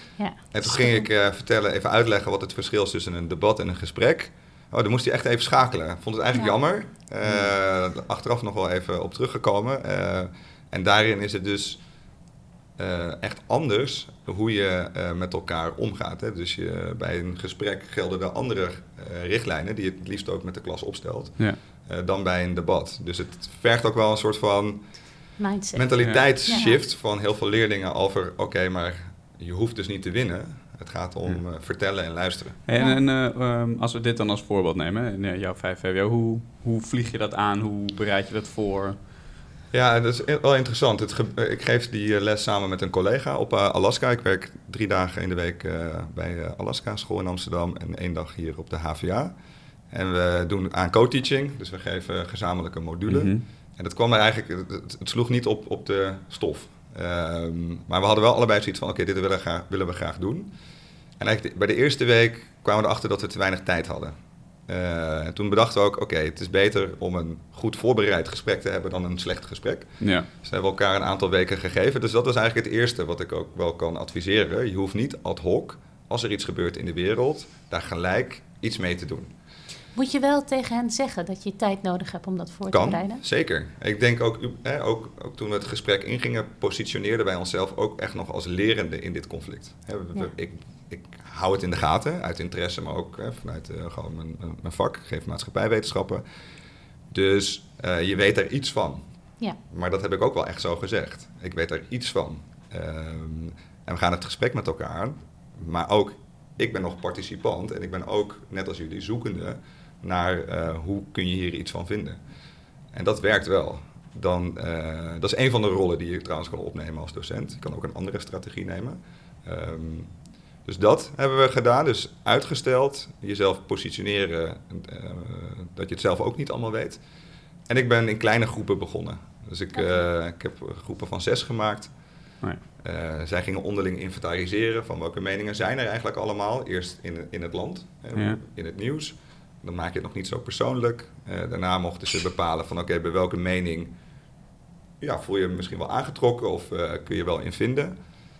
Ja. En toen ging ik eh, vertellen, even uitleggen wat het verschil is tussen een debat en een gesprek. Oh, dan moest hij echt even schakelen. Ik vond het eigenlijk Ja. jammer. Eh, achteraf nog wel even op teruggekomen. En daarin is het dus eh, echt anders hoe je eh, met elkaar omgaat. Hè? Dus je, bij een gesprek gelden er andere eh, richtlijnen die je het liefst ook met de klas opstelt. Ja. eh, dan bij een debat. Dus het vergt ook wel een soort van Mindset. mentaliteitsshift van heel veel leerlingen over... oké, maar je hoeft dus niet te winnen. Het gaat om Ja. eh, vertellen en luisteren. En, Ja. en eh, ehm, als we dit dan als voorbeeld nemen, in jouw 5 VWO, hoe, hoe vlieg je dat aan? Hoe bereid je dat voor? Ja, dat is wel interessant. Het ge- ik geef die eh, les samen met een collega op eh, Alaska. Ik werk drie dagen in de week eh, bij Alaska School in Amsterdam en één dag hier op de HVA. En we doen aan co-teaching, dus we geven gezamenlijke module. Mhm. En dat kwam er eigenlijk, het, het sloeg niet op, op de stof. Ehm, maar we hadden wel allebei zoiets van, oké, dit willen we, graag, willen we graag doen. En eigenlijk bij de eerste week kwamen we erachter dat we te weinig tijd hadden. Eh, en toen bedachten we ook, oké, het is beter om een goed voorbereid gesprek te hebben dan een slecht gesprek. Ja. Dus we hebben elkaar een aantal weken gegeven. Dus dat was eigenlijk het eerste wat ik ook wel kan adviseren. Je hoeft niet ad hoc, als er iets gebeurt in de wereld, daar gelijk iets mee te doen. Moet je wel tegen hen zeggen dat je tijd nodig hebt om dat voor te Kan, bereiden? zeker. Ik denk ook, hè, ook, ook toen we het gesprek ingingen, positioneerden wij onszelf ook echt nog als lerende in dit conflict. Hè, we- we- Ja. ik, ik hou het in de gaten, uit interesse, maar ook hè, vanuit eh, gewoon mijn, mijn- vak. Geef maatschappijwetenschappen. Dus eh, je weet er iets van. Ja. Maar dat heb ik ook wel echt zo gezegd. Ik weet er iets van. Ehm, en we gaan het gesprek met elkaar aan. Maar ook, ik ben nog participant en ik ben ook, net als jullie, zoekende naar eh, hoe kun je hier iets van vinden. En dat werkt wel. Dan, dat is een van de rollen die je trouwens kan opnemen als docent. Je kan ook een andere strategie nemen. Ehm, dus dat hebben we gedaan. Dus uitgesteld, jezelf positioneren, eh, dat je het zelf ook niet allemaal weet. En ik ben in kleine groepen begonnen. Dus ik, eh, ik heb groepen van zes gemaakt. Oh ja. Eh, zij gingen onderling inventariseren van welke meningen zijn er eigenlijk allemaal. Eerst in, in het land, Ja. in het nieuws. Dan maak je het nog niet zo persoonlijk. Daarna mochten ze bepalen van oké, bij welke mening ja, voel je je misschien wel aangetrokken of kun je wel in vinden.